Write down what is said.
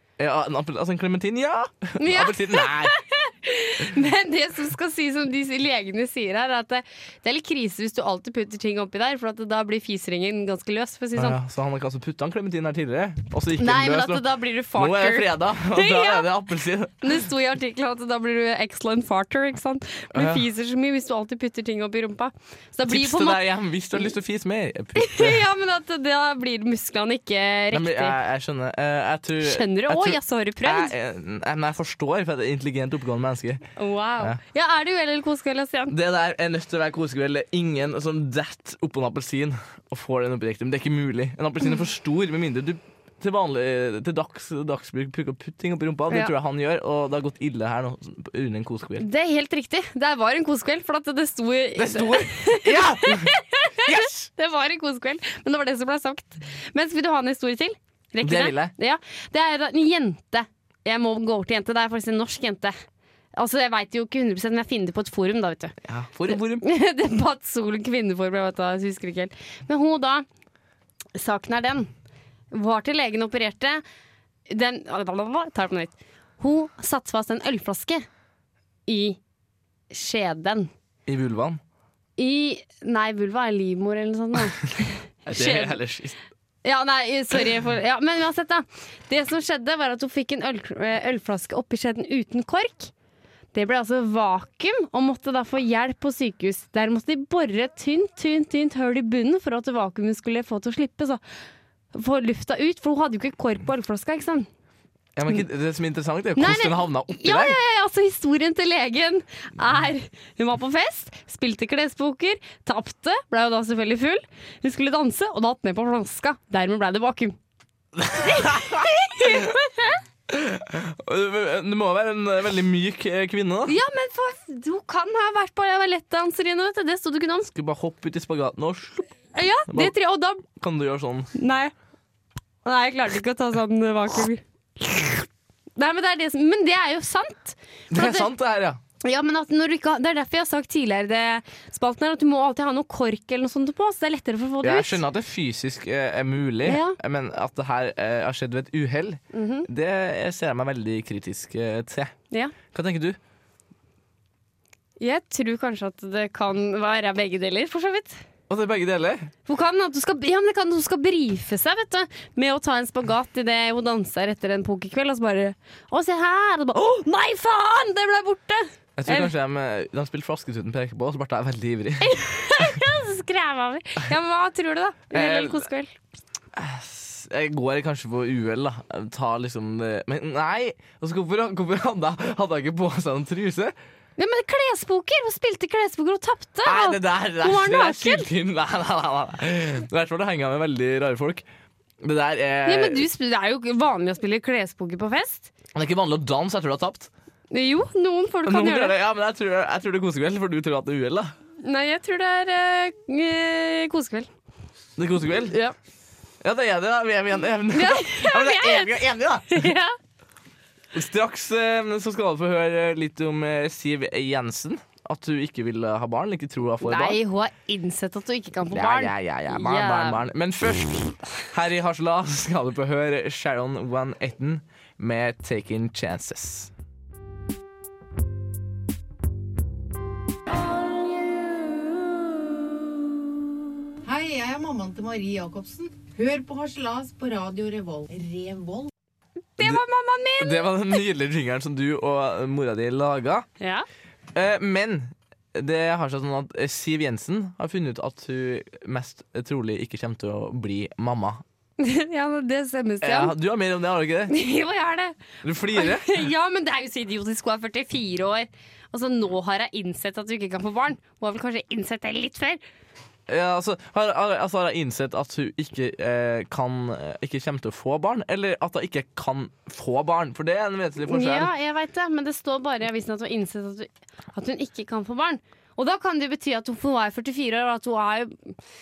Ja, en appel, altså en klementin, ja! Ja. Appelsin, nei! Men det som skal sies, som de legene sier her, er at det, det er litt krise hvis du alltid putter ting oppi der, for at da blir fisringen ganske løs. For å si det Ah, sånn. ja, så han har altså putta en klementin her tidligere, og så gikk Nei, den men løs. at det, nå. da blir du Nå er det farter. fredag, og da Ja. er det appelsin. Det sto i artikkelen at da blir du excellent farter. ikke sant? Du Ja. fiser så mye hvis du alltid putter ting oppi rumpa. Så da blir Tips på til en deg måte hjem hvis du har lyst til å fise mer. Putt det. ja, men at da blir musklene ikke Nei, men riktig. Jeg, jeg skjønner. Eh, Jeg tror, Skjønner du? jeg Å, tror- jaså, har du Jeg, prøvd? jeg, nei, men jeg forstår, for jeg er et intelligent, oppegående menneske. Wow. Ja. Ja, er det uhell eller kosekveld, Stian? Det der er nødt til å være kosekveld. Det er ingen som detter oppå en appelsin og får den oppi rektum. Det er ikke mulig. En appelsin er for stor, med mindre du til vanlig Til dags, dagsbruk bruker å putte ting opp i rumpa. Det Ja. tror jeg han gjør, og det har gått ille her nå under en kosekveld. Det er helt riktig. Det var en kosekveld, for at det sto i- Det sto Ja! Yes! Det var en kosekveld, men det var det som ble sagt. Men vil du ha en historie til? Rekker Det vil jeg. Ja. Det er da en jente. Jeg må gå over til jente. Det er faktisk en norsk jente. Altså, Jeg veit jo ikke 100 men jeg finner det på et forum, da, vet du. Ja, for en forum. Debattsol kvinneforum, jeg vet da, jeg husker ikke helt. Men hun da Saken er den. Var til legen opererte. Den Blablabla, Tar det på nytt. Hun satte fast en ølflaske i skjeden. I vulvaen. I Nei, vulva er livmor eller noe sånt. da. Det Skjer. er heller skitt. Ja, nei, sorry for ja, Men uansett, da. Det som skjedde, var at hun fikk en øl, eh, ølflaske oppi skjeden uten kork. Det ble altså vakuum, og måtte da få hjelp på sykehus. Der måtte de bore et tynt, tynt, tynt hull i bunnen for at vakuumet skulle få til å slippe. Så få lufta ut, for hun hadde jo ikke kork på ølflaska, ikke sant. Ja, men ikke, det som er interessant, er jo Nei, hvordan nei. den havna oppi Ja, ja, der. ja, altså historien til legen er Hun var på fest, spilte klespoker, tapte, ble jo da selvfølgelig full. Hun skulle danse og datt ned på flaska. Dermed ble det vakuum. Det må være en eh, veldig myk eh, kvinne, da. Ja, men for, du kan ha vært ballettdanser i noe, vet du. det sto det ikke noe om. Skulle bare hoppe uti spagaten og slupp, Ja, det tre, og da kan du gjøre sånn. Nei. Nei, jeg klarte ikke å ta sånn eh, vakuum. Nei, men det, er det som, men det er jo sant. Det at er sant, det her, ja. Ja, men at når du ikke har, Det er derfor jeg har sagt tidligere i det spalten her, at du må alltid ha noe kork eller noe sånt på, så det er lettere for å få det Jeg ut. skjønner at det fysisk eh, er mulig, Ja. Mhm. men at det her eh, har skjedd ved et uhell, det ser jeg meg veldig kritisk eh, til. Ja. Hva tenker du? Jeg tror kanskje at det kan være begge deler, for så vidt. Og det er begge deler. Hun kan at hun skal, ja, men det kan at hun skal brife seg vet du, med å ta en spagat idet hun danser etter en pokerkveld. Og så bare Å, se her! Og bare, Å, nei, faen! Det ble borte! Jeg tror Eller- kanskje de, eh, de spilte Flasketuten peker på, og så ble jeg veldig ivrig. Så skrev jeg over. Ja, men Hva tror du, da? Uhell Eh, eller kosekveld? Jeg går kanskje på uhell, da. Jeg Tar liksom det Men nei! Altså, hvorfor, hvorfor hadde jeg- hadde jeg ikke på seg noen truse? Ja, men klespoker! Hun spilte klespoker og tapte! Nei, det der, det der, Hun var det der naken. skyter inn. Nei, nei, nei, nei. I hvert fall det henger jeg med veldig rare folk. Det der er Ja, men du, sp- Det er jo ikke vanlig å spille klespoker på fest. Det er ikke vanlig å danse. Jeg tror du har tapt. Jo, noen folk kan Noen gjøre tror det. det, ja, men jeg tror, jeg tror det er kosekveld, for du tror at det er uhell, da. Nei, jeg tror det er eh, eh, kosekveld. Det er kosekveld? Ja. Ja, det er det, da. Vi er vi er enige. Ja, men det er vi er enige, da. ja. Straks eh, så skal du få høre litt om eh, Siv Jensen. At du ikke vil ha barn, ikke tror hun får barn. Nei, hun har innsett at hun ikke kan få Ja, barn. ja, ja, ja. Barn, barn, barn. Men først, her i Hasla, skal du få høre Sharon Van Etten med 'Taking Chances'. Hei, jeg er mammaen til Marie Jacobsen. Hør på Harselas på radio Revolt. Revolt? Det var mammaen min! Det var den nydelige jingeren som du og mora di laga. Ja. Eh, Men det har seg sånn at Siv Jensen har funnet ut at hun mest trolig ikke kommer til å bli mamma. ja, men det stemmer, Ja, Stian. du har mer om det, har du ikke det? Jo, jeg har det. Du flirer. Ja, men det er jo så idiotisk. Hun er 44 år. Altså, nå har jeg innsett at hun ikke kan få barn. Hun har vel kanskje innsett det litt før. Ja, altså, har, har, altså, har jeg innsett at hun ikke, eh, kan, eh, ikke kommer til å få barn, eller at hun ikke kan få barn? For det er en vesentlig forskjell. Ja, jeg vet det, men det står bare i avisen at hun har innsett at hun, at hun ikke kan få barn. Og da kan det jo bety at hun for hun er 44 år, og at hun er jo